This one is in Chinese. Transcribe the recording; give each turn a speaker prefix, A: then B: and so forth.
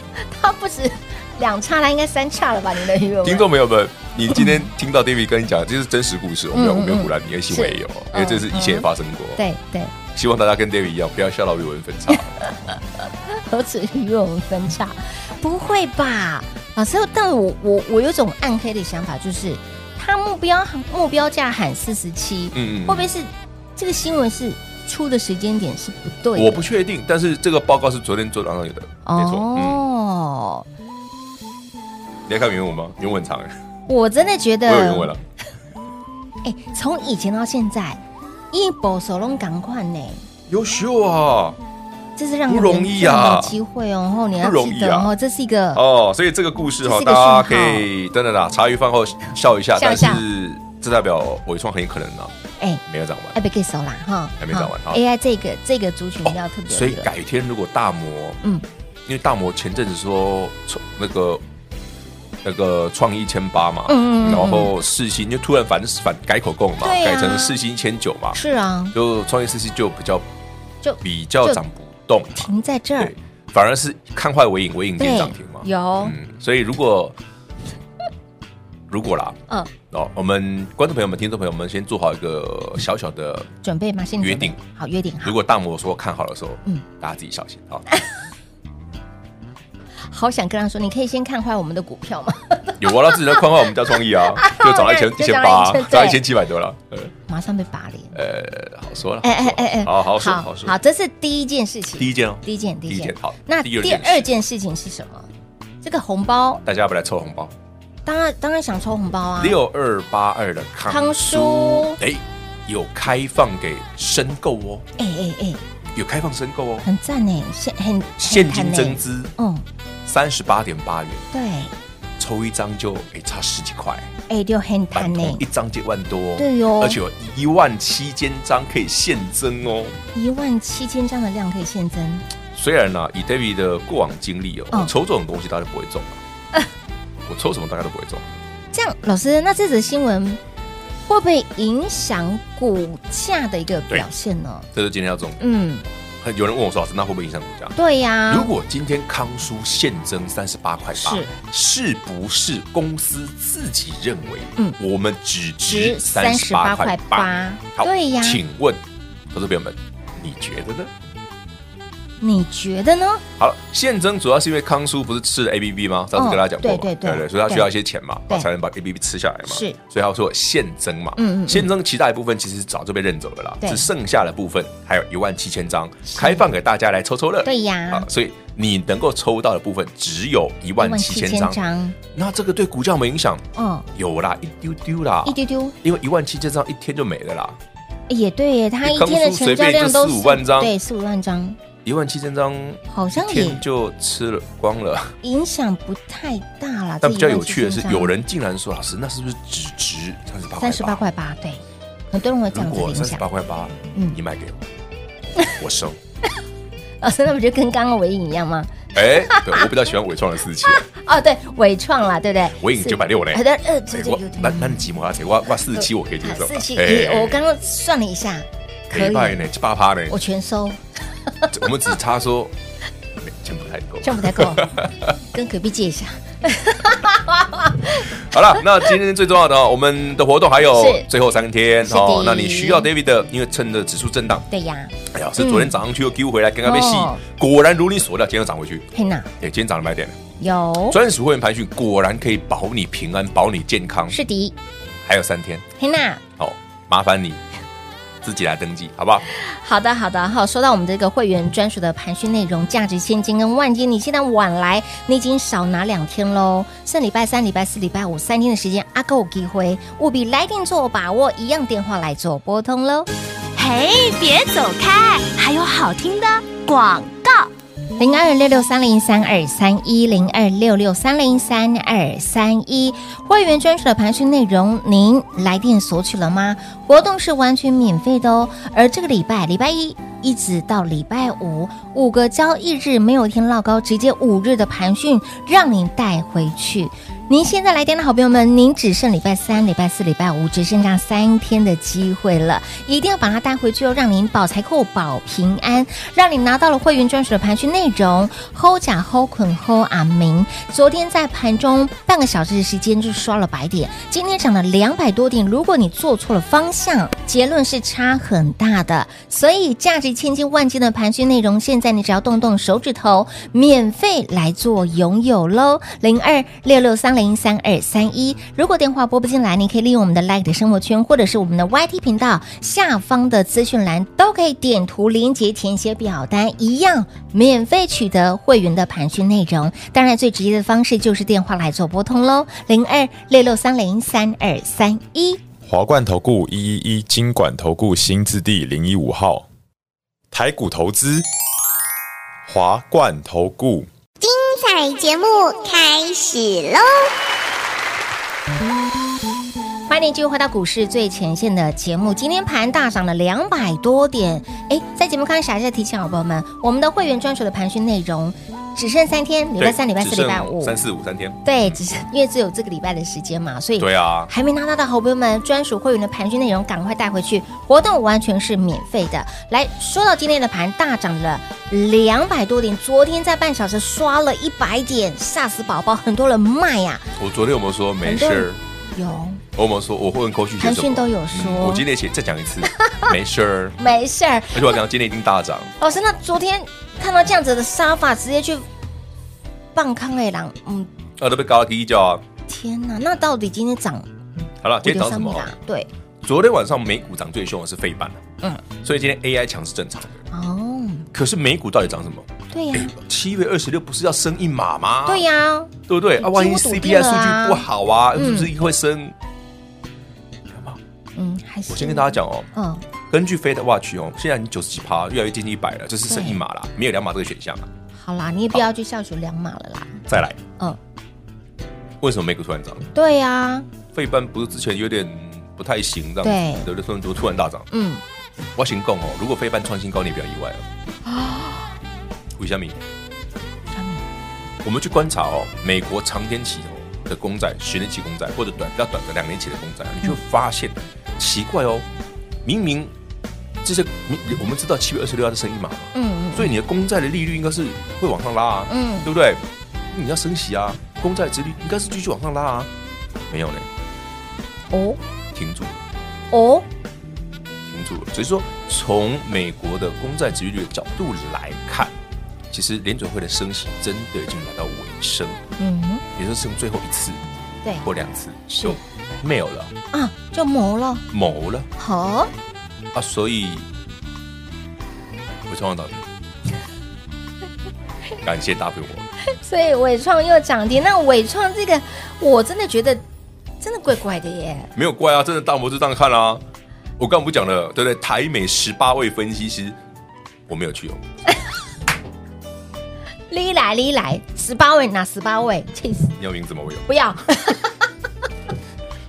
A: 他不止两叉，他应该三叉了吧？你的语文
B: 听众朋友们，你今天听到 David 跟你讲，这是真实故事，我没有
A: 嗯
B: 我没有胡乱，你的新闻也有，因为这是以前也发生过。
A: 对对，
B: 希望大家跟 David 一样，不要笑到语文分叉。
A: 何止与我们分叉？不会吧，老师？但我我我有种暗黑的想法，就是他目标目标价喊四十七，
B: 嗯嗯嗯
A: 会不会是这个新闻是出的时间点是不对的？
B: 我不确定，但是这个报告是昨天做早上有的，没错。嗯，
A: 哦，
B: 你要看原文吗？原文很长哎，
A: 我真的觉得
B: 我有原文了。
A: 哎，从以前到现在，一波手龙赶快呢，
B: 优秀啊！
A: 这是让
B: 不容易啊
A: 人家有机会哦，然后你要
B: 不容
A: 记
B: 易啊
A: 得哦，这是一个
B: 哦，所以这个故事
A: 这
B: 哈
A: 是，一个讯
B: 大
A: 号
B: 家可以等等啦，茶余饭后笑一
A: 笑
B: 下，
A: 一
B: 但
A: 下
B: 是这代表伟创很有可能啊，
A: 哎
B: 没有涨完。
A: 哎被给手啦哈，
B: 还没讲完
A: 哈
B: 好哦
A: AI 这个这个族群要特别
B: 所以
A: 留意
B: 改天如果大摩，
A: 嗯
B: 因为大摩前阵子说创那个那个创意一千八嘛，
A: 嗯嗯嗯嗯
B: 然后世新就突然反反改口供嘛，
A: 对啊
B: 改成世新一千九嘛，
A: 是啊，
B: 就创意世新就比较
A: 就
B: 比较涨不动嘛，
A: 停在这儿
B: 对，，反而是看坏尾影，尾影今天涨停嘛，
A: 有，
B: 嗯，所以如果如果啦，
A: 嗯，
B: 哦，我们观众朋友们、听众朋友们，先做好一个小小的，
A: 准备吗？先
B: 约定
A: 好，约定好
B: 如，果大摩说看好的时候，
A: 嗯
B: 大家自己小心啊，
A: 好想跟他说，你可以先看坏我们的股票吗？
B: 有啊，他自己在宽化我们家创意啊， 就涨到一千一
A: 就
B: 千
A: 涨
B: 八
A: 到1000，
B: 涨一千七百多了，呃
A: 马上被拔脸，
B: 呃，好说了，
A: 哎哎哎哎，
B: 好好说
A: 好
B: 好，说
A: 好，，这是第一件事情，
B: 第一件哦，
A: 第一件，第
B: 第一件好
A: 那
B: 第二
A: 第
B: 件
A: 二件事情是什么？这个红包，
B: 大家要不要来抽红包，
A: 当然当然想抽红包啊，
B: 六二八二的康
A: 康
B: 叔
A: 叔，
B: 哎，有开放给申购哦，
A: 哎哎哎，
B: 有开放申购哦，
A: 很赞哎，现很
B: 现金，
A: 很
B: 增
A: 赞耶
B: 资
A: 嗯，
B: 三十八点八元，
A: 对，
B: 抽一张就哎差十几块。
A: 哎就很
B: 版
A: 弹呢
B: 图，一张就一万多，
A: 对哦
B: 而且有一万七千张可以现增哦。
A: 一万七千张的量可以现增，
B: 虽然呢、以 David 的过往经历哦，
A: 嗯
B: 我抽这种东西大家都不会中、啊， 我抽什么大家都不会中。
A: 这样老师，那这则新闻会不会影响股价的一个表现呢？
B: 这是今天要中，
A: 嗯，
B: 很有人问我说，老师，那会不会影响股价？
A: 对呀
B: 如，果今天康舒现增三十八块八
A: 嗯是，
B: 是不是公司自己认为，
A: 嗯
B: 我们只值
A: 值
B: 三十八块八
A: 38.8？
B: 好，
A: 对呀
B: 请问投资朋友们，你觉得呢？
A: 你觉得呢？
B: 好了，现增主要是因为康舒不是吃了 A B B 吗？上次跟大家讲过嘛，
A: 哦对对对
B: 所以他需
A: 对
B: 要一些钱嘛，
A: 对
B: 才能把 A B B 吃下来嘛，
A: 是
B: 所以他说现增嘛，
A: 嗯嗯嗯
B: 现增其他一部分其实早就被认走了啦，
A: 对
B: 只剩下的部分还有一万七千张开放给大家来抽抽乐，
A: 对呀
B: 啊，所以你能够抽到的部分只有一万七千张，
A: 张，
B: 那这个对股价有没有影响？
A: 嗯，
B: 有啦，一丢丢啦
A: 一，丢丢哎
B: 因为一万七千张一天就没了啦，
A: 也对耶，它
B: 你
A: 一
B: 刚
A: 天的
B: 说
A: 成
B: 随
A: 交
B: 便
A: 量
B: 就
A: 都
B: 45万张
A: 对，四五万张，
B: 一万七千张
A: 好像
B: 一
A: 也
B: 天就吃了光了。
A: 影响不太大啦。
B: 但比较有趣的是，有
A: 人
B: 人竟然说：“老师，那是不是只值三十八？
A: 三十八？块八，对，很多人会这
B: 如
A: 样子
B: 果
A: 影
B: 三十
A: 响
B: 八。块八，
A: 嗯
B: 你卖给我，我收。
A: 老师，那不就跟刚刚伟影一样吗？
B: 哎，对我比较喜欢伟创的啊事情，
A: 哦，对，伟创啦，对不对？
B: 伟影
A: 是
B: 960嘞
A: 哎对，呃，对
B: 哎
A: 对
B: 我
A: 有点
B: 那那你几毛啊？我我四十
A: 呃
B: 七我可以接 受。
A: 四七
B: 哎
A: 一，我刚刚算了一下，可
B: 没卖
A: 以，
B: 呢，八趴呢，
A: 我全收，
B: 我们只差说哎钱不太够。
A: 这样不太 够，跟隔壁借一下。
B: 好了，那今天最重要的哦，我们的活动还有
A: 是
B: 最后三天
A: 是的
B: 哦。那你需要 David 的，因为趁着指数震荡，
A: 对呀，
B: 哎呀，是昨天早上去又 Q 回来，刚刚被吸
A: 嗯哦，
B: 果然如你所料，今天又涨回去。
A: 佩娜
B: 哎，今天涨了百点了。
A: 有
B: 专属会员培训果然可以保你平安，保你健康。
A: 是的，
B: 还有三天，
A: 佩娜。
B: 哦，麻烦你自己来登记，好不好？
A: 好的，好的，好。说到我们这个会员专属的盘讯内容，价值千金跟万金，你现在晚来，你已经少拿两天喽。剩礼拜三、礼拜四、礼拜五三天的时间，阿够有机会，务必来电做把握，一样电话来做拨通喽。
C: 嘿，别走开，还有好听的广告。
A: 零二六六三零三二三一零二六六三零三二三一会员专属的盘讯内容，您来电索取了吗？活动是完全免费的哦。而这个礼拜，礼拜一一直到礼拜五，五个交易日没有一天落高，直接五日的盘讯让您带回去。您现在来电的好朋友们，您只剩礼拜三、礼拜四、礼拜五，只剩下三天的机会了，一定要把它带回去哦，让您保财库、保平安，让你拿到了会员专属的盘区内容。齁甲、齁捆、齁阿明，昨天在盘中半个小时的时间就刷了百点，今天涨了两百多点。如果你做错了方向，结论是差很大的。所以价值千金万金的盘区内容，现在你只要动动手指头，免费来做拥有喽。零二六六三零三二三一。如果电话拨不进来，你可以利用我们的 Like 的生活圈，或者是我们的 YT 频道下方的资讯栏，都可以点图连接填写表单，一样免费取得会员的盘讯内容。当然，最直接的方式就是电话来做拨通喽，零二六六三零三二三一。
D: 华冠投顾一一一金管投顾新字第零一五号，台股投资，华冠投顾。
E: 彩节目开始喽！
A: 欢迎你继续回到股市最前线的节目。今天盘大涨了两百多点，哎，在节目开始还是提醒好朋友们，我们的会员专属的盘讯内容只剩三天，礼拜三、礼拜四、礼拜五，
B: 三四五三天，
A: 对，只是因为只有这个礼拜的时间嘛，所以
B: 对啊，
A: 还没拿到的好朋友们，专属会员的盘区内容赶快带回去，活动完全是免费的。来说到今天的盘大涨了两百多点，昨天在半小时刷了一百点，吓死宝宝，很多人卖呀、
B: 我昨天有没有说没事
A: 很多
B: 儿
A: 人？有
B: 我有没有说我会问扣讯
A: 腾讯都有说
B: 嗯我今天写再讲一次，没事儿。
A: 没事儿，
B: 而且我讲今天一定大涨，
A: 老师，那昨天看到这样子的杀法，直接去棒康哎狼，嗯，
B: 啊都被高了第一叫啊。
A: 天哪，那到底今天涨
B: 好了，今天涨什么
A: 五六？三不打对，
B: 昨天晚上美股涨最凶的是费半，啊
A: 嗯，
B: 所以今天 AI 强是正常的。
A: 哦，
B: 可是美股到底涨什么？
A: 对
B: 哎
A: 呀、
B: 七月二十六不是要升一码吗？
A: 对、呀、
B: 对不对？
A: 已
B: 啊，万一
A: 几乎笃
B: CPI
A: 定了啊
B: 数据不好啊，
A: 嗯
B: 是不是会升？干嘛
A: 嗯，还是
B: 我先跟大家讲哦，
A: 嗯，
B: 根据 Fed Watch 哦，现在已经九十几趴，越来越接近一百了，就是剩一码啦，没有两码这个选项了。
A: 好啦，你也不要去笑学两码了啦。
B: 再来，
A: 嗯，
B: 为什么美股突然涨？
A: 对呀，
B: 费半不是之前有点不太行这样
A: 对
B: 子，对不对？突然突然大涨，
A: 嗯，
B: 我先讲哦，如果费半创新高，你也不要意外了。哦为什么？我们去观察哦，美国长天期哦的公债、十年期公债或
A: 嗯
B: 者短比较短的两年期的公债，你就会发现奇怪哦，明明这些你我们知道七月二十六号是升一码嘛，
A: 嗯
B: 所以你的公债的利率应该是会往上拉啊，
A: 嗯
B: 对不对？你要升息啊，公债殖率应该是继续往上拉啊，没有呢，
A: 哦
B: 停住，
A: 哦，
B: 停住了。所以说，从美国的公债殖利率的角度来看，其实联准会的升息真的已经来到尾声，
A: 嗯哼，
B: 也就是剩最后一次
A: 对
B: 或两次
A: 是
B: 就没有了，
A: 啊，就谋了，
B: 谋了
A: 好，
B: 啊，所以我创造导感谢大朋友。
A: 所以伟创又涨停。那伟创这个，我真的觉得真的怪怪的耶。
B: 没有怪啊，真的大摩就这样看啦、啊我刚刚不讲了，对不对？台美十八位分析师，我没有去哦，
A: 哩来哩来，十八位哪十八位？ 气死！
B: 你要名字吗？我有。
A: 不要。